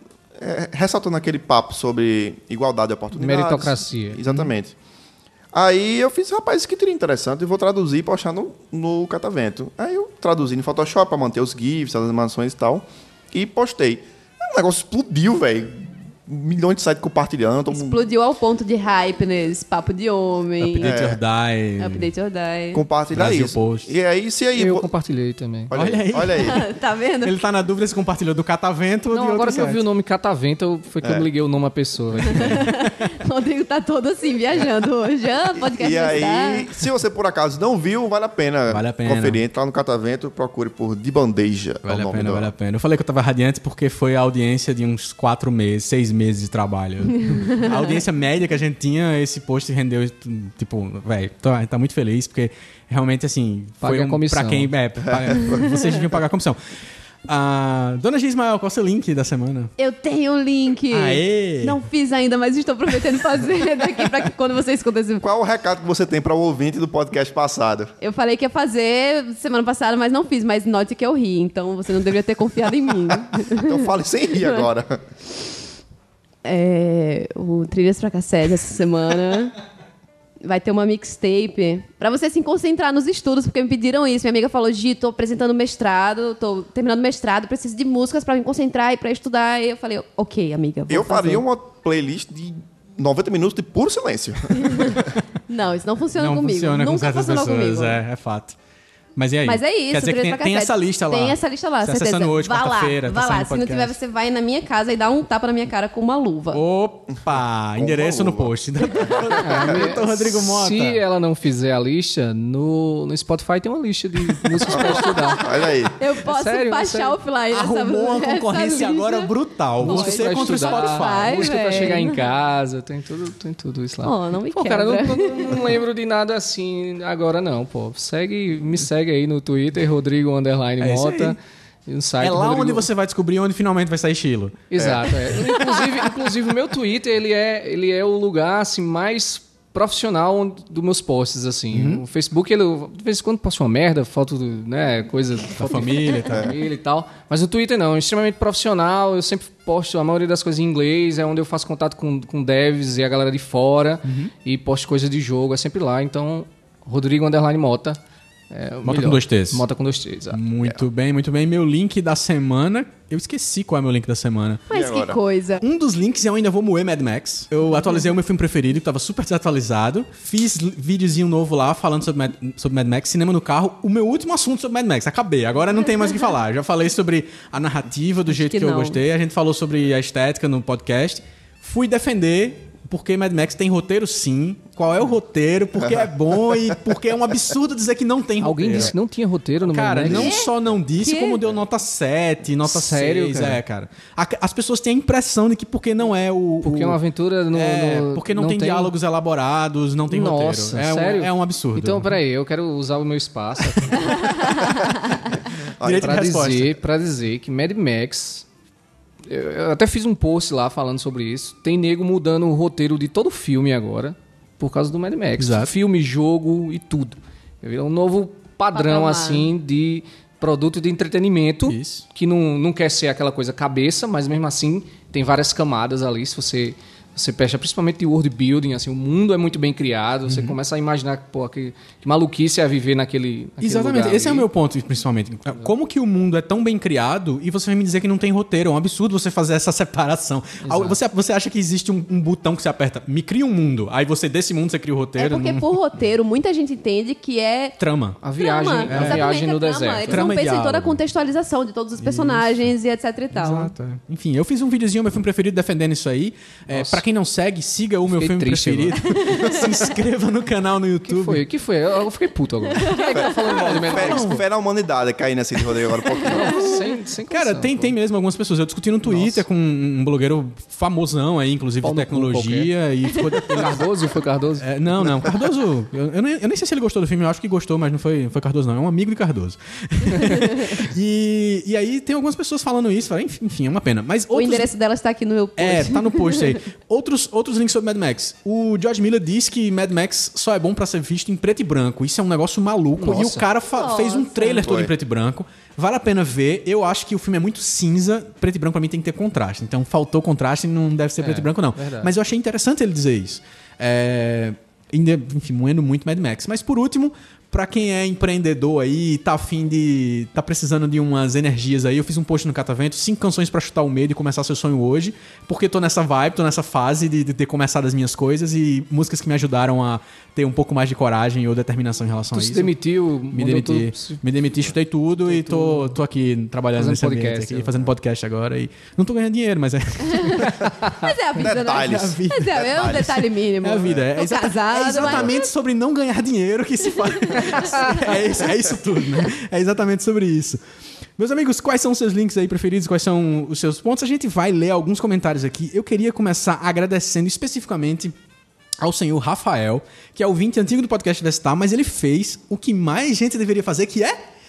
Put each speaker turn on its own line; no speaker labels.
é, ressaltando aquele papo sobre igualdade de oportunidades.
Meritocracia.
Exatamente. Aí eu fiz, rapaz, que tirinha interessante, e vou traduzir e postar no, no Catavento. Aí eu traduzi no Photoshop pra manter os GIFs, as animações e tal. E postei. O negócio explodiu, velho. Milhões de sites compartilhando. todo mundo
Explodiu ao ponto de hype nesse papo de homem.
Update or Die.
Update or die.
compartilhar
Brasil
isso.
Post.
E aí, se aí.
Eu compartilhei também.
Olha,
Olha
aí.
aí.
Olha aí.
tá vendo?
Ele tá na dúvida se compartilhou do Catavento ou de
Não, agora que eu vi o nome Catavento, foi que
É.
eu liguei o nome à pessoa.
Rodrigo tá todo assim, viajando hoje. Ah, podcast
E
não
aí, se você por acaso não viu, vale a pena,
Vale a pena.
conferir. Entra lá no Catavento, procure por De Bandeja. é o
Vale a
nome
pena,
do-
vale a pena. Eu falei que eu tava radiante porque foi a audiência de uns quatro meses, seis meses de trabalho. a audiência média que a gente tinha, esse post rendeu, tipo, velho, tá, tá muito feliz porque realmente, assim, foi
a
um,
comissão.
pra quem, é, paga- vocês deviam pagar a comissão. Ah, Dona G. Ismael, qual é o seu link da semana?
Eu tenho um link.
Aê!
Não fiz ainda, mas estou prometendo fazer daqui pra que quando vocês escutam esse
Qual o recado que você tem para o ouvinte do podcast passado?
Eu falei que ia fazer semana passada, mas não fiz. Mas note que eu ri, então você não deveria ter confiado em mim.
Então fale sem rir agora.
É, o Trilhas pra Cassete essa semana vai ter uma mixtape pra você se concentrar nos estudos, porque me pediram isso. Minha amiga falou: Gi, tô apresentando mestrado, tô terminando mestrado, preciso de músicas pra me concentrar e pra estudar. E eu falei: Ok, amiga. Vou
Eu
fazer.
faria uma playlist de 90 minutos de puro silêncio.
Não, isso não funciona
Não
comigo.
funciona com
Nunca
certas
funcionou
pessoas,
comigo.
é, é fato. Mas e aí?
Mas é isso,
Quer dizer que tem, tem essa lista lá.
Tem essa lista lá,
Você
certeza.
acessando hoje,
vá lá,
quarta-feira,
vá
tá
lá.
saindo
Se não tiver, você vai na minha casa e dá um tapa na minha cara com uma luva.
Opa! Endereço no post. Doutor Rodrigo Mota.
Se ela não fizer a lista, no, no Spotify tem uma lista de músicas pra estudar.
Olha aí.
Eu posso
sério,
baixar
sério.
offline essa
Arrumou uma concorrência agora brutal.
Música
Você
pra
contra o Spotify.
Música pra chegar em casa, tem tudo, tem tudo isso lá.
Oh, não me
Pô, cara, eu
quebra.
não, não- não lembro de nada assim agora não, pô. Segue, me segue aí no Twitter, Rodrigo Underline
É
Mota. Site
É lá
Rodrigo-
onde você vai descobrir onde finalmente vai sair Chilo.
Exato, é. Inclusive, inclusive o meu Twitter, ele é, ele é o lugar assim mais profissional dos meus posts assim. O Facebook, ele de vez em quando posto uma merda, foto, né, coisa da
família e tal.
família e tal. Mas no Twitter não, é extremamente profissional. Eu sempre posto a maioria das coisas em inglês, é onde eu faço contato com, com devs e a galera de fora e posto coisa de jogo, é sempre lá. Então, Rodrigo Underline Mota. É
Mota com
melhor.
dois T's.
Mota com dois T's, exato.
Muito bem, muito bem. Meu link da semana. Eu esqueci qual é meu link da semana.
Mas que coisa.
Um dos links eu ainda vou moer Mad Max. Eu atualizei o meu filme preferido, que tava super desatualizado. Fiz videozinho novo lá falando sobre Mad, sobre Mad Max, cinema no carro. O meu último assunto sobre Mad Max. Acabei. Agora não tem mais o que falar. Já falei sobre a narrativa do jeito que,
que
eu
não.
gostei. A gente falou sobre a estética no podcast. Fui defender porque Mad Max tem roteiro sim. Qual é o roteiro? Porque é bom e porque é um absurdo dizer que não tem roteiro.
Alguém disse que não tinha roteiro no
Cara,
Mad Max?
não só não disse,
Quê?
como deu nota 7, nota
Sério,
6.
cara?
É, cara. A- As pessoas têm a impressão de que porque não é o.
Porque
o-
é uma aventura no.
é,
no-
porque não, tem, diálogos elaborados, não tem
Nossa,
roteiro. É,
sério?
Um, é um absurdo.
Então, peraí, eu quero usar o meu espaço
Direito resposta.
dizer, pra dizer que Mad Max. Eu, até fiz um post lá falando sobre isso. Tem nego mudando o roteiro de todo filme agora por causa do Mad Max.
Exato.
Filme, jogo e tudo. É um novo padrão,
Patamar.
assim, de produto de entretenimento.
Isso.
Que não, não quer ser aquela coisa cabeça, mas mesmo assim tem várias camadas ali. Se você Você fecha principalmente de world building, assim, o mundo é muito bem criado, você
Uhum.
começa a imaginar, pô, que, que maluquice é viver naquele, naquele
Exatamente,
lugar
esse é o
ali.
meu ponto, principalmente. Como que o mundo é tão bem criado e você vai me dizer que não tem roteiro? É um absurdo você fazer essa separação. Você, você acha que existe um, um botão que você aperta, me cria um mundo, aí você desse mundo você cria o
É
roteiro.
porque
não-
por roteiro, muita gente entende que é
Trama.
A viagem,
trama.
a
Exatamente,
viagem no
é trama.
deserto.
Eles
Trama
não pensam em toda a contextualização de todos os personagens e etc e tal.
Exato. é. Enfim, eu fiz um videozinho, meu filme preferido, defendendo isso aí. É, pra quem não segue, siga o meu filme
triste
preferido. Se inscreva no canal no
que
YouTube.
foi? que foi? Eu, fiquei puto agora. Quem é que tá falando mal de Mad Max?
Fé, fé na humanidade caindo assim de Rodrigo agora um pouquinho.
Sem, sem
Cara,
condição,
tem,
pô.
tem mesmo algumas pessoas. Eu discuti no Twitter com um blogueiro famosão aí, inclusive
Pau
de tecnologia. E ficou.
Cardoso? Foi Cardoso?
É, não, não. Cardoso. Eu, eu nem, eu nem sei se ele gostou do filme, eu acho que gostou, mas não foi, foi Cardoso, não. É um amigo de Cardoso. e, e aí tem algumas pessoas falando isso. Enfim, é uma pena. Mas
O
outros,
endereço dela está aqui no meu post.
É, tá no post aí. Outros, outros links sobre Mad Max. O George Miller diz que Mad Max só é bom pra ser visto em preto e branco. Isso é um negócio maluco. E o
Nossa.
cara fez um
Nossa.
trailer todo em preto e branco. Vale a pena ver. Eu acho que o filme é muito cinza. Preto e branco pra mim tem que ter contraste. Então faltou contraste, não deve ser preto e branco, não.
verdade.
Mas eu achei interessante ele dizer isso. É, ainda, enfim, moendo muito Mad Max. Mas por último, pra quem é empreendedor aí, tá afim de. tá precisando de umas energias aí, eu fiz um post no Catavento, cinco canções pra chutar o medo e começar seu sonho hoje. Porque tô nessa vibe, tô nessa fase de, de ter começado as minhas coisas e músicas que me ajudaram a ter um pouco mais de coragem ou determinação em relação
Tu
a
se
isso.
demitiu,
Me demiti,
tudo se-
me demiti, chutei tudo e tô, tô aqui trabalhando
Fazendo
nesse ambiente
podcast,
aqui,
né?
fazendo podcast agora. E não tô ganhando dinheiro, mas é,
Mas é a vida,
Detalhes.
né? Mas é, é um detalhe mínimo.
é a vida. É,
Tô
exata-
casado,
é
mas-
exatamente sobre não ganhar dinheiro que se faz. é, isso, é isso tudo, né? É exatamente sobre isso. Meus amigos, quais são os seus links aí preferidos? Quais são os seus pontos? A gente vai ler alguns comentários aqui. Eu queria começar agradecendo especificamente ao senhor Rafael, que é ouvinte antigo do podcast Vestar, mas ele fez o que mais gente deveria fazer, que é